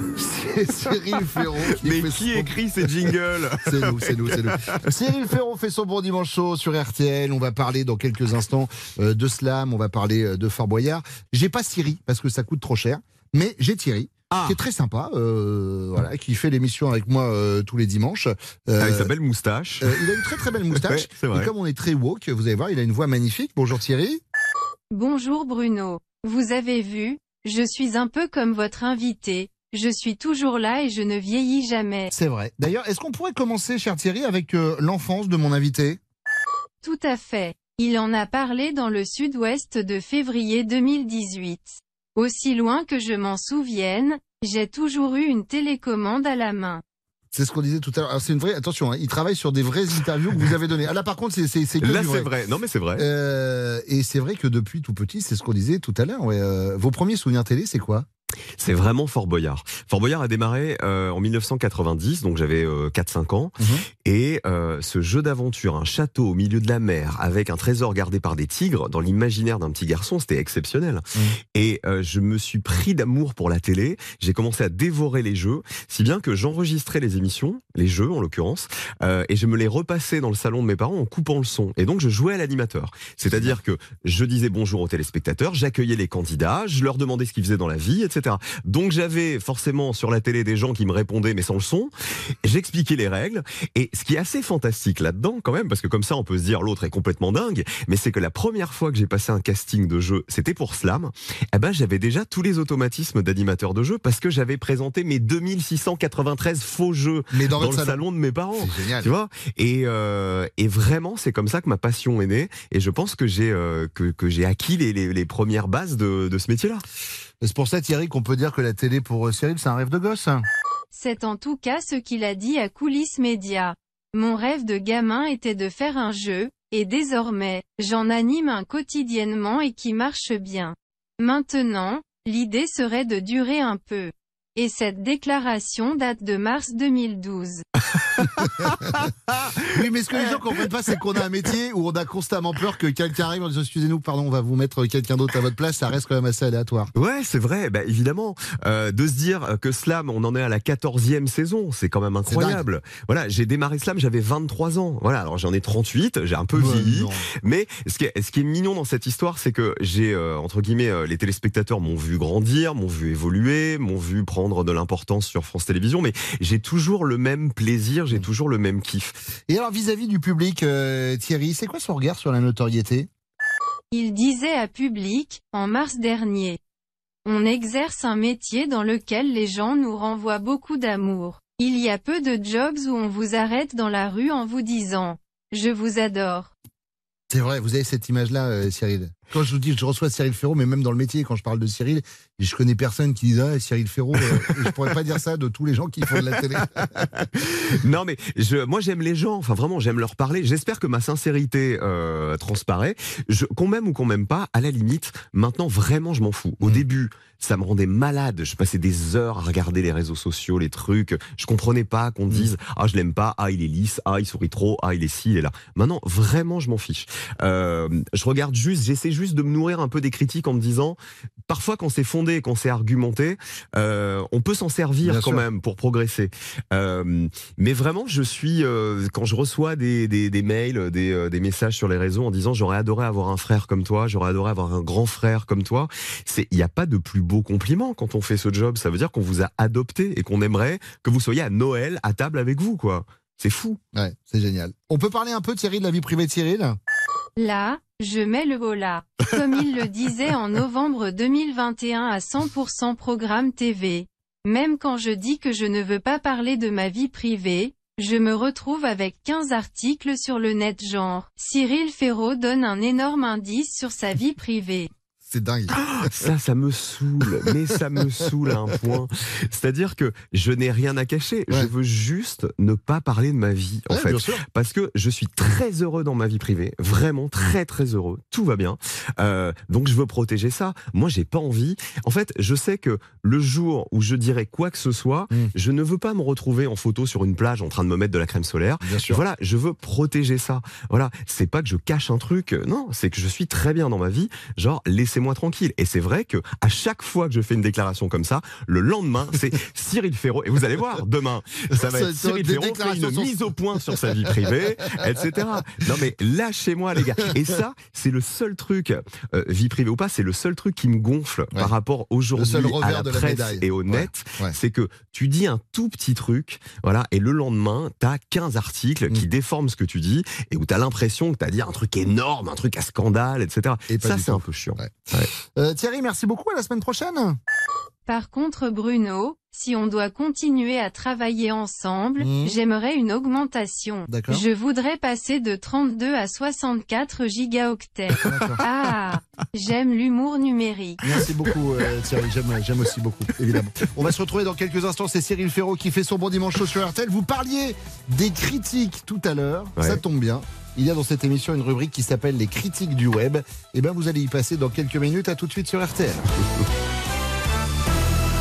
C'est Cyril Ferraud qui Mais fait qui son- écrit ces jingles? C'est nous, c'est nous, c'est nous. Cyril Ferraud fait son bon dimanche chaud sur RTL. On va parler dans quelques instants euh, de slam, on va parler euh, de Fort Boyard. J'ai pas Siri parce que ça coûte trop cher, mais j'ai Thierry. Ah. Qui est très sympa, euh, voilà, qui fait l'émission avec moi euh, tous les dimanches. Euh, Avec sa belle moustache. euh, il a une très très belle moustache. Ouais, c'est vrai. Et comme on est très woke, vous allez voir, il a une voix magnifique. Bonjour Thierry. Bonjour Bruno. Vous avez vu, je suis un peu comme votre invité. Je suis toujours là et je ne vieillis jamais. C'est vrai. D'ailleurs, est-ce qu'on pourrait commencer, cher Thierry, avec euh, l'enfance de mon invité? Tout à fait. Il en a parlé dans le sud-ouest de février 2018. Aussi loin que je m'en souvienne, j'ai toujours eu une télécommande à la main. C'est ce qu'on disait tout à l'heure. C'est une vraie. Attention, hein, il travaille sur des vraies interviews que vous avez données. Ah là, par contre, c'est c'est Là, c'est vrai. Non, mais c'est vrai. Euh, et c'est vrai que depuis tout petit, c'est ce qu'on disait tout à l'heure. ouais, euh, vos premiers souvenirs télé, c'est quoi? C'est vraiment Fort Boyard. Fort Boyard a démarré euh, en 1990, donc j'avais euh, 4-5 ans. Mhm. Et euh, ce jeu d'aventure, un château au milieu de la mer, avec un trésor gardé par des tigres, dans l'imaginaire d'un petit garçon, c'était exceptionnel. Mhm. Et euh, je me suis pris d'amour pour la télé. J'ai commencé à dévorer les jeux, si bien que j'enregistrais les émissions, les jeux en l'occurrence, et je me les repassais dans le salon de mes parents en coupant le son. Et donc je jouais à l'animateur. C'est-à-dire que je disais bonjour aux téléspectateurs, j'accueillais les candidats, je leur demandais ce qu'ils faisaient dans la vie, etc. Donc j'avais forcément sur la télé des gens qui me répondaient mais sans le son. J'expliquais les règles. Et ce qui est assez fantastique là-dedans quand même, parce que comme ça on peut se dire l'autre est complètement dingue, mais c'est que la première fois que j'ai passé un casting de jeu, c'était pour Slam, eh ben j'avais déjà tous les automatismes d'animateur de jeu parce que j'avais présenté mes 2693 faux jeux Mais dans, dans, le salon. salon de mes parents. C'est génial. Tu vois? Et, euh, et vraiment, c'est comme ça que ma passion est née. Et je pense que j'ai euh, que, que j'ai acquis les, les, les premières bases de, de ce métier-là. C'est pour ça, Thierry, qu'on peut dire que la télé pour euh, Cyril, c'est un rêve de gosse. C'est en tout cas ce qu'il a dit à Coulisses Média. Mon rêve de gamin était de faire un jeu, et désormais, j'en anime un quotidiennement et qui marche bien. Maintenant, l'idée serait de durer un peu. Et cette déclaration date de mars 2012. Oui, mais ce que les gens comprennent pas, c'est qu'on a un métier où on a constamment peur que quelqu'un arrive en disant excusez-nous, pardon, on va vous mettre quelqu'un d'autre à votre place. Ça reste quand même assez aléatoire. Ouais, c'est vrai, bah, évidemment. Euh, de se dire que Slam, on en est à la 14e saison, c'est quand même incroyable. Voilà, j'ai démarré Slam, j'avais 23 ans. Voilà, alors j'en ai 38, j'ai un peu Ouais, vieilli. non. Mais ce qui, est, ce qui est mignon dans cette histoire, c'est que j'ai, euh, entre guillemets, euh, les téléspectateurs m'ont vu grandir, m'ont vu évoluer, m'ont vu prendre de l'importance sur France Télévisions, mais j'ai toujours le même plaisir, j'ai toujours le même kiff. Et alors, vis-à-vis du public, euh, Thierry, c'est quoi son regard sur la notoriété? Il disait à Public, en mars dernier. On exerce un métier dans lequel les gens nous renvoient beaucoup d'amour. Il y a peu de jobs où on vous arrête dans la rue en vous disant « Je vous adore ». C'est vrai, vous avez cette image-là, euh, Cyril. Quand je vous dis, je reçois Cyril Ferraud, mais même dans le métier, quand je parle de Cyril, je connais personne qui dit ah, Cyril Ferraud. euh, et je pourrais pas dire ça de tous les gens qui font de la télé. non mais je, moi j'aime les gens, enfin vraiment j'aime leur parler. J'espère que ma sincérité euh, transparaît. Je, qu'on m'aime ou qu'on m'aime pas, à la limite, maintenant vraiment je m'en fous. Au Mm. début, ça me rendait malade. Je passais des heures à regarder les réseaux sociaux, les trucs. Je comprenais pas qu'on dise ah je l'aime pas, ah il est lisse, ah il sourit trop, ah il est ci, il est là. Maintenant vraiment je m'en fiche. Euh, je regarde juste, j'essaie juste de me nourrir un peu des critiques en me disant parfois quand c'est fondé, quand c'est argumenté, euh, on peut s'en servir Bien quand sûr. même pour progresser. Euh, mais vraiment, je suis euh, quand je reçois des, des, des mails, des, des messages sur les réseaux en disant j'aurais adoré avoir un frère comme toi, j'aurais adoré avoir un grand frère comme toi. C'est il n'y a pas de plus beau compliment quand on fait ce job. Ça veut dire qu'on vous a adopté et qu'on aimerait que vous soyez à Noël à table avec vous, quoi. C'est fou. Ouais, c'est génial. On peut parler un peu, Thierry, de la vie privée de Cyril? Là, je mets le haut là. Comme il le disait en novembre 2021 à 100% programme TV. Même quand je dis que je ne veux pas parler de ma vie privée, je me retrouve avec 15 articles sur le net genre. Cyril Ferraud donne un énorme indice sur sa vie privée. C'est dingue. Ça, ça me saoule, mais ça me saoule à un point. C'est-à-dire que je n'ai rien à cacher. Je veux juste ne pas parler de ma vie, en Ouais, fait. Parce que je suis très heureux dans ma vie privée. Vraiment très, très heureux. Tout va bien. Euh, donc, je veux protéger ça. Moi, j'ai pas envie. En fait, je sais que le jour où je dirais quoi que ce soit, Mm. je ne veux pas me retrouver en photo sur une plage en train de me mettre de la crème solaire. Bien sûr. Voilà, je veux protéger ça. Voilà, c'est pas que je cache un truc, non, c'est que je suis très bien dans ma vie. Genre, laissez-moi tranquille. Et c'est vrai que à chaque fois que je fais une déclaration comme ça, le lendemain, c'est Cyril Ferraud. Et vous allez voir, demain, ça va être Cyril Ferraud fait une mise au point sur sa vie privée, etc. Non mais lâchez-moi les gars. Et ça, c'est le seul truc, euh, vie privée ou pas, c'est le seul truc qui me gonfle Ouais. par rapport aujourd'hui à la presse et au net. Ouais. C'est que tu dis un tout petit truc, voilà, et le lendemain, t'as 15 articles qui Mm. déforment ce que tu dis et où t'as l'impression que t'as dit un truc énorme, un truc à scandale, etc. Et ça, c'est un peu chiant. Ouais. Euh, Thierry, merci beaucoup. À la semaine prochaine. Par contre Bruno, si on doit continuer à travailler ensemble, Mhm. j'aimerais une augmentation. D'accord. Je voudrais passer de 32 à 64 gigaoctets. Ah, j'aime l'humour numérique. Merci beaucoup euh, Thierry, j'aime, j'aime aussi beaucoup, évidemment. On va se retrouver dans quelques instants, c'est Cyril Ferraud qui fait son bon dimanche chaud sur RTL. Vous parliez des critiques tout à l'heure, Ouais. ça tombe bien. Il y a dans cette émission une rubrique qui s'appelle les critiques du web. Et bien vous allez y passer dans quelques minutes, à tout de suite sur RTL.